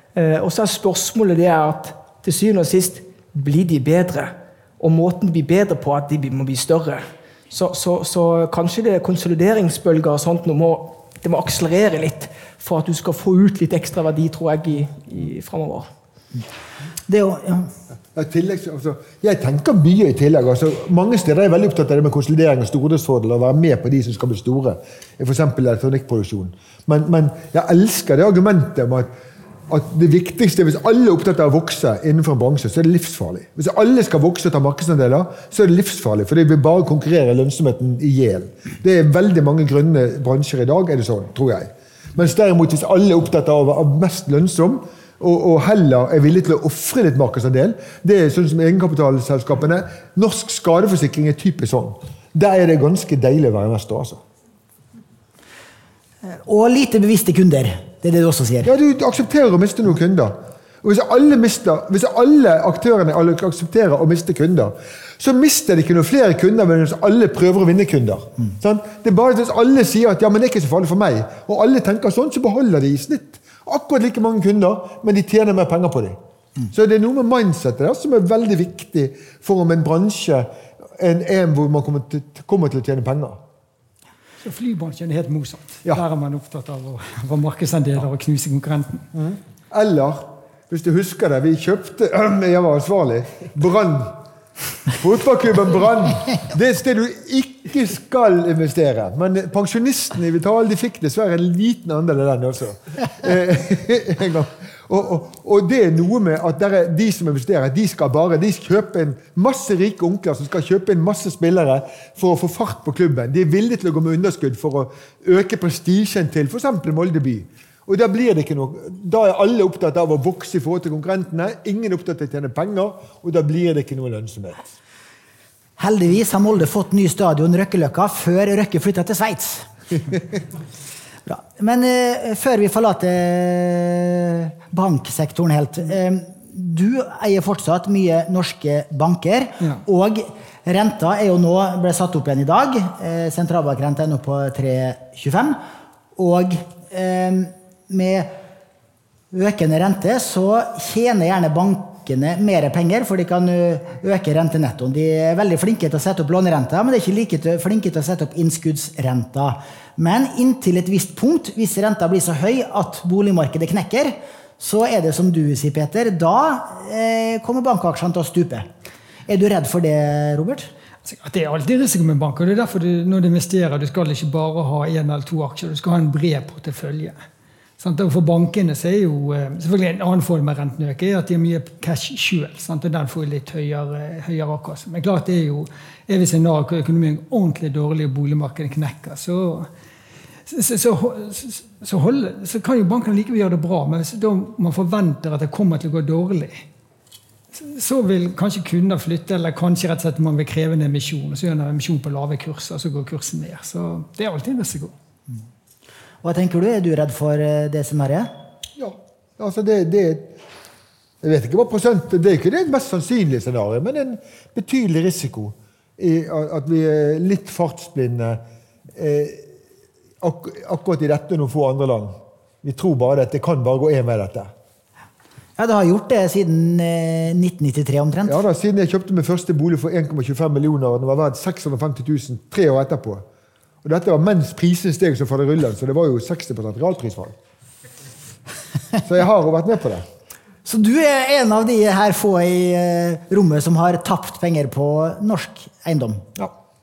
Eh, og så er spørsmålet det at til syvende og sist blir de bedre. Og måten de blir bedre på, at de må bli større. Så, så, så kanskje det er konsolideringsbølger og sånt må, det må akselerere litt for at du skal få ut litt ekstra verdi, tror jeg, i, i framover. Det er ja. Tillegg, altså, jeg tenker mye i tillegg. Altså, mange steder er jeg veldig opptatt av det med konsolidering og stordriftsfordeler. og være med på de som skal bli store. F.eks. elektronikkproduksjon. Men, men jeg elsker det argumentet om at, at det viktigste Hvis alle er opptatt av å vokse innenfor en bransje, så er det livsfarlig. Hvis alle skal vokse og ta markedsandeler, så er det livsfarlig. For det vil bare konkurrere lønnsomheten i hjel. Det er veldig mange grønne bransjer i dag, er det sånn, tror jeg. Mens derimot, hvis alle er opptatt av å være mest lønnsom, og, og heller er villig til å ofre litt markedsandel. Det er sånn som egenkapitalselskapene. Norsk skadeforsikring er typisk sånn. Der er det ganske deilig å være investor. altså. Og lite bevisste kunder. Det er det du også sier. Ja, Du aksepterer å miste noen kunder. Og Hvis alle, mister, hvis alle aktørene alle aksepterer å miste kunder, så mister de ikke noen flere kunder mens alle prøver å vinne kunder. Sant? Det er bare Hvis alle sier at ja, men det er ikke så farlig for meg, og alle tenker sånn, så beholder de i snitt akkurat like mange kunder, men de tjener mer penger på dem. Så det er noe med mindsetet der som er veldig viktig for om en bransje en, EM hvor man kommer til, kommer til å tjene penger. Så flybransjen er helt motsatt. Ja. Der er man opptatt av å få markedsandeler og knuse konkurrenten. Eller, hvis du husker det, vi kjøpte Jeg var ansvarlig. Brann. Fotballklubben Brann. Det er et sted du ikke skal investere. Men pensjonistene i Vital de fikk dessverre en liten andel av den også. Eh, en gang. Og, og, og det er noe med at de som investerer, de skal bare de skal kjøpe en masse rike onkler som skal kjøpe en masse spillere for å få fart på klubben. De er villige til å gå med underskudd for å øke prestisjen til f.eks. Molde by. Og Da blir det ikke noe, da er alle opptatt av å vokse i forhold til konkurrentene. Ingen er opptatt av å tjene penger, og da blir det ikke noe lønnsomhet. Heldigvis har Molde fått ny stadion Røkkeløkka før Røkke flytta til Sveits. Men eh, før vi forlater eh, banksektoren helt eh, Du eier fortsatt mye norske banker. Ja. Og renta er jo nå ble satt opp igjen i dag. Eh, Sentralbankrenta er nå på 3,25. Og eh, med økende rente så tjener gjerne bankene mer penger, for de kan øke rentenettoen. De er veldig flinke til å sette opp lånerenta, men de er ikke like flinke til å sette opp innskuddsrenta. Men inntil et visst punkt, hvis renta blir så høy at boligmarkedet knekker, så er det som du sier, Peter, da eh, kommer bankaksjene til å stupe. Er du redd for det, Robert? Altså, Det er alltid risiko med banker. Det er derfor du, når du investerer, du skal ikke bare ha én eller to aksjer, du skal ha en bred portefølje. Og For bankene så er jo eh, selvfølgelig en annen form med rentenøk er at de har mye cash sjøl. Og den får litt høyere, høyere avkastning. Men klart det er jo er vi scenario hvor økonomien er ordentlig dårlig og boligmarkedet knekker, så, så, så, så, så, hold, så kan jo bankene likevel gjøre det bra. Men hvis man forventer at det kommer til å gå dårlig, så vil kanskje kunder flytte, eller kanskje rett og slett man vil kreve en emisjon. og Så gjør man emisjon på lave kurser, og så går kursen ned. Så det er alltid en risiko. Hva tenker du? Er du redd for eh, det scenarioet? Ja, altså det, det Jeg vet ikke hva prosent Det er ikke det mest sannsynlige scenarioet, men en betydelig risiko i at vi er litt fartsblinde eh, ak akkurat i dette noen få andre land. Vi tror bare at det kan bare gå én vei, dette. Ja, det har gjort det siden eh, 1993 omtrent. Ja da, Siden jeg kjøpte min første bolig for 1,25 millioner, og den var verdt 650 000 tre år etterpå. Og dette var mens prisene steg som faderullan, så det var jo 60% realprisfall. Så jeg har jo vært med på det. Så du er en av de her få i eh, rommet som har tapt penger på norsk eiendom. Ja.